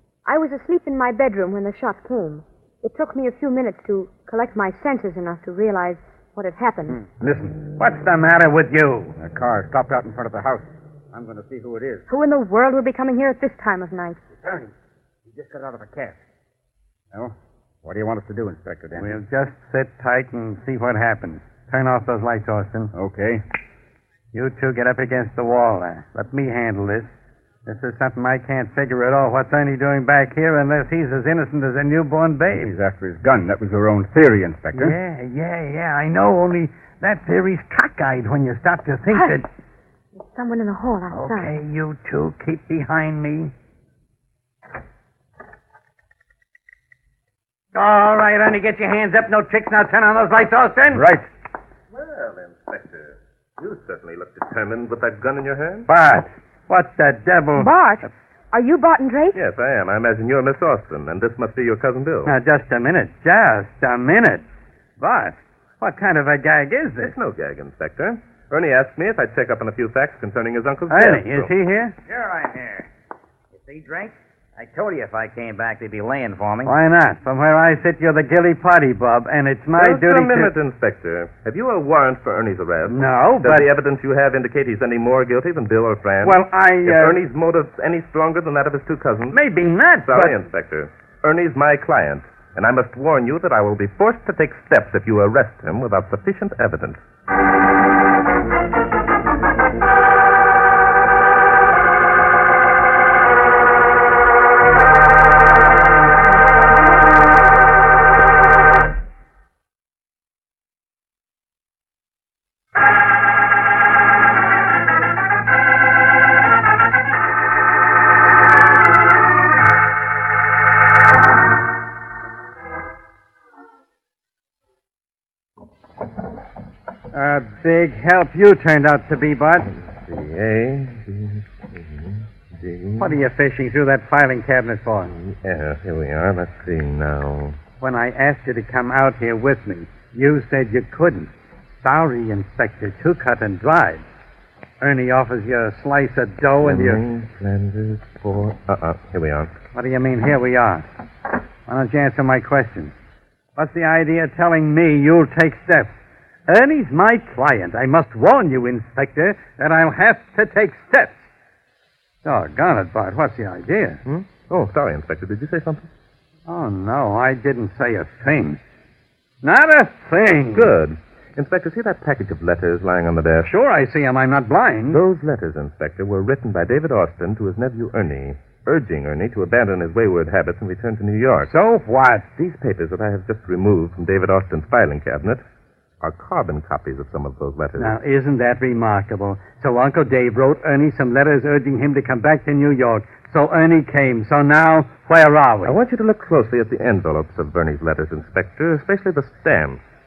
I was asleep in my bedroom when the shot came. It took me a few minutes to collect my senses enough to realize what had happened. Listen, What's the matter with you? a car stopped out in front of the house. I'm going to see who it is. Who in the world would be coming here at this time of night? Ernie. He just got out of a cab. Well, what do you want us to do, Inspector Denton? We'll just sit tight and see what happens. Turn off those lights, Austin. Okay. You two get up against the wall there. Let me handle this. This is something I can't figure at all. What's Ernie doing back here unless he's as innocent as a newborn babe? He's after his gun. That was your own theory, Inspector. Yeah, yeah, yeah. I know, only that theory's cockeyed when you stop to think that. There's someone in the hall outside. Okay, you two, keep behind me. All right, Ernie, get your hands up. No tricks. Now turn on those lights, Austin. Right. Well, Inspector, you certainly look determined with that gun in your hand. Bart, what the devil? Bart, are you Barton Drake? Yes, I am. I imagine you're Miss Austin, and this must be your cousin Bill. Now, just a minute. Just a minute. Bart, what kind of a gag is this? It's no gag, Inspector. Ernie asked me if I'd check up on a few facts concerning his uncle's death. Ernie, is So- he here? Sure, I'm here. You see, Drake? I told you if I came back, they'd be laying for me. Why not? From where I sit, you're the guilty party, Bob, and it's my Just duty a minute, to... Inspector. Have you a warrant for Ernie's arrest? No, Does but... the evidence you have indicate he's any more guilty than Bill or Fran? Well, I... Is uh, Ernie's motive any stronger than that of his two cousins? Maybe not, Sorry, but... Inspector. Ernie's my client, and I must warn you that I will be forced to take steps if you arrest him without sufficient evidence. A big help you turned out to be, Bart. A D What are you fishing through that filing cabinet for? F. Here we are. Let's see now. When I asked you to come out here with me, you said you couldn't. Sorry, Inspector, too cut and dried. Ernie offers you a slice of dough and you... Fleming, Flanders, four. Uh uh. Here we are. What do you mean, here we are? Why don't you answer my question? What's the idea of telling me you'll take steps? Ernie's my client. I must warn you, Inspector, that I'll have to take steps. Doggone it, Bart. What's the idea? Hmm? Oh, sorry, Inspector. Did you say something? Oh, no, I didn't say a thing. Not a thing. Good. Inspector, see that package of letters lying on the desk? Sure, I see him. I'm not blind. Those letters, Inspector, were written by David Austin to his nephew Ernie, urging Ernie to abandon his wayward habits and return to New York. So what? These papers that I have just removed from David Austin's filing cabinet are carbon copies of some of those letters. Now, isn't that remarkable? So Uncle Dave wrote Ernie some letters urging him to come back to New York. So Ernie came. So now, where are we? I want you to look closely at the envelopes of Ernie's letters, Inspector, especially the stamps.